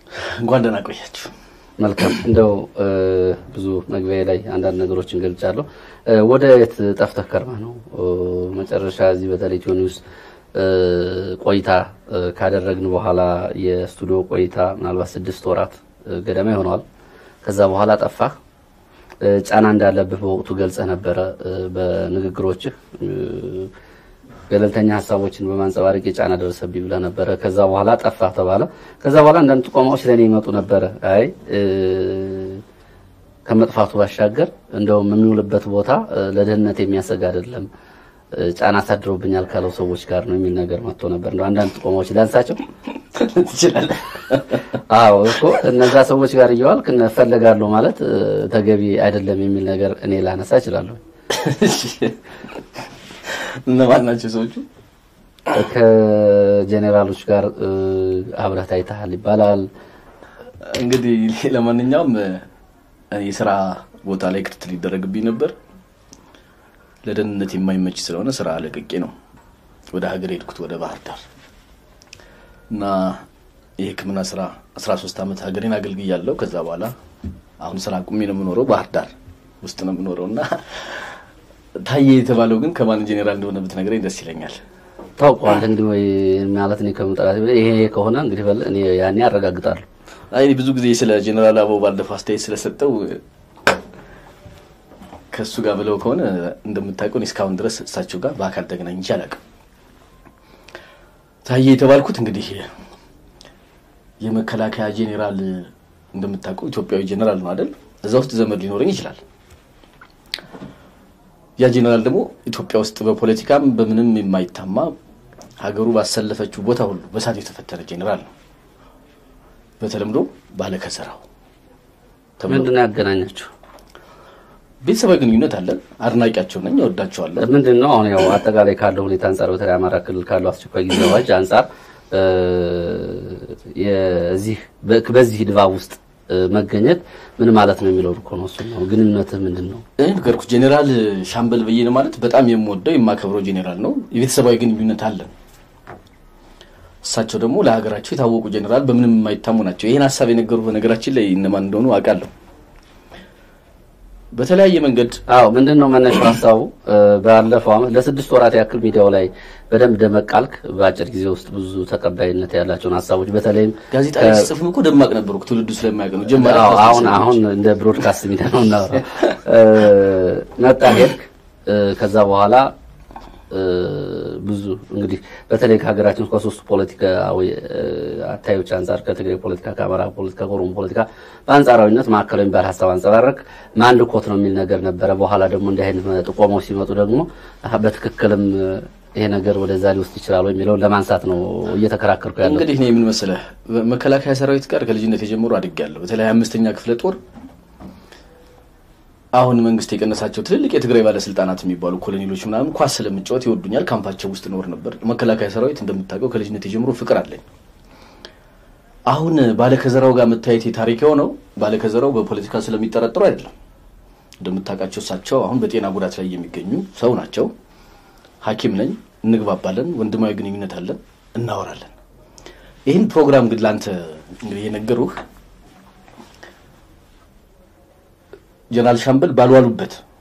እንኳን ደህና ቆያችሁ። መልካም። እንደው ብዙ መግቢያ ላይ አንዳንድ ነገሮችን ገልጫለሁ። ወደ የት ጠፍተህ ከርመህ ነው? መጨረሻ እዚህ በተለይ ኢትዮ ኒውስ ቆይታ ካደረግን በኋላ የስቱዲዮ ቆይታ ምናልባት ስድስት ወራት ገደማ ይሆነዋል። ከዛ በኋላ ጠፋህ። ጫና እንዳለብህ በወቅቱ ገልጸህ ነበረ በንግግሮችህ ገለልተኛ ሀሳቦችን በማንጸባረቅ የጫና ደረሰብኝ ብለህ ነበረ። ከዛ በኋላ ጠፋህ ተባለ። ከዛ በኋላ አንዳንድ ጥቆማዎች ለእኔ ይመጡ ነበረ። አይ ከመጥፋቱ ባሻገር እንደውም የሚውልበት ቦታ ለደህንነት የሚያሰጋ አይደለም፣ ጫና አሳድሮብኛል ካለው ሰዎች ጋር ነው የሚል ነገር መጥቶ ነበር። እንደው አንዳንድ ጥቆማዎች ላንሳቸው ትችላለህ? አዎ እኮ እነዛ ሰዎች ጋር እየዋልክ እፈለጋለሁ ማለት ተገቢ አይደለም የሚል ነገር እኔ ላነሳ እችላለሁ። እነማን ናቸው ሰዎቹ? ከጄኔራሎች ጋር አብረህ ታይተሃል ይባላል። እንግዲህ ለማንኛውም የስራ ቦታ ላይ ክትትል ይደረግብኝ ነበር። ለደህንነት የማይመች ስለሆነ ስራ ለቅቄ ነው ወደ ሀገር ሄድኩት፣ ወደ ባህር ዳር እና የሕክምና ስራ 13 ዓመት ሀገሬን አገልግያለሁ። ከዛ በኋላ አሁን ስራ ቁሜ ነው የምኖረው፣ ባህር ዳር ውስጥ ነው የምኖረው እና ታዬ የተባለው ግን ከማን ጄኔራል እንደሆነ ብትነግረኝ ደስ ይለኛል። ታውቀዋለህ እንዲህ ወይ ማለት እኔ ከመጠራት ይሄ ከሆነ እንግዲህ በል እኔ ያኔ አረጋግጣለሁ። አይ ብዙ ጊዜ ስለ ጄኔራል አበባው ባለፈው አስተያየት ስለሰጠው ከእሱ ጋር ብለው ከሆነ እንደምታውቀው እስካሁን ድረስ እሳቸው ጋር በአካል ተገናኝቼ አላውቅም። ታዬ የተባልኩት እንግዲህ የመከላከያ ጄኔራል እንደምታውቀው ኢትዮጵያዊ ጄኔራል ነው አይደል? እዛ ውስጥ ዘመድ ሊኖረኝ ይችላል። ያ ጄኔራል ደግሞ ኢትዮጵያ ውስጥ በፖለቲካም በምንም የማይታማ ሀገሩ ባሰለፈችው ቦታ ሁሉ በሳት የተፈተነ ጄኔራል ነው። በተለምዶ ባለከሰራው ምንድን ነው ያገናኛችሁ? ቤተሰባዊ ግንኙነት አለን። አድናቂያቸው ነኝ፣ እወዳቸዋለሁ። ምንድን ነው አሁን ያው አጠቃላይ ካለው ሁኔታ አንጻር በተለይ አማራ ክልል ካለው አስቸኳይ ጊዜ አዋጅ አንጻር በዚህ ድባብ ውስጥ መገኘት ምን ማለት ነው የሚለው እኮ ነው። እሱ ነው ግንኙነትህ ምንድን ነው? እኔ ነገርኩህ። ጄኔራል ሻምበል በየነ ማለት በጣም የምወደው የማከብረው ጄኔራል ነው። የቤተሰባዊ ግንኙነት አለን። እሳቸው ደግሞ ለሀገራቸው የታወቁ ጄኔራል በምንም የማይታሙ ናቸው። ይህን ሀሳብ የነገሩ በነገራችን ላይ እነማን እንደሆኑ አውቃለሁ። በተለያየ መንገድ አዎ ምንድን ነው መነሻው ሀሳቡ? ባለፈው ዓመት ለስድስት ወራት ያክል ሚዲያው ላይ በደንብ ደመቅ አልክ። በአጭር ጊዜ ውስጥ ብዙ ተቀባይነት ያላቸውን ሀሳቦች በተለይም ጋዜጣ ላይ ሲጽፍም እኮ ደማቅ ነበርኩ። ትውልዱ ስለማያውቅ ነው። አዎ፣ አሁን አሁን እንደ ብሮድካስት ሚዲያ ነው እናወራው። መጣ ሄድክ። ከዛ በኋላ ብዙ እንግዲህ በተለይ ከሀገራችን ከሶስቱ ፖለቲካዊ አታዮች አንጻር ከትግራይ ፖለቲካ፣ ከአማራ ፖለቲካ፣ ከኦሮሞ ፖለቲካ በአንጻራዊነት ማዕከላዊ የሚባል ሀሳብ አንጸባረቅ ማን ልኮት ነው የሚል ነገር ነበረ። በኋላ ደግሞ እንዲህ አይነት ጥቆማዎች ሲመጡ ደግሞ በትክክልም ይሄ ነገር ወደዛ ሊወስድ ይችላል የሚለውን ለማንሳት ነው እየተከራከርኩ ያለው። እንግዲህ እኔ የምን መሰለህ መከላከያ ሰራዊት ጋር ከልጅነት የጀምሮ አድጌያለሁ። በተለይ አምስተኛ ክፍለ ጦር አሁን መንግስት የቀነሳቸው ትልልቅ የትግራይ ባለስልጣናት የሚባሉ ኮሎኔሎች ምናምን ኳስ ስለምጫወት ይወዱኛል። ካምፓቸው ውስጥ ኖር ነበር። መከላከያ ሰራዊት እንደምታውቀው ከልጅነት የጀምሮ ፍቅር አለኝ። አሁን ባለከዘራው ጋር መታየት የታሪክ የሆነው ባለከዘራው በፖለቲካ ስለሚጠረጥሩ አይደለም። እንደምታውቃቸው እሳቸው አሁን በጤና ጉዳት ላይ የሚገኙ ሰው ናቸው። ሐኪም ነኝ፣ እንግባባለን፣ ወንድማዊ ግንኙነት አለን፣ እናወራለን። ይህን ፕሮግራም ግን ለአንተ እንግዲህ የነገሩህ ጀነራል ሻምበል ባልዋሉበት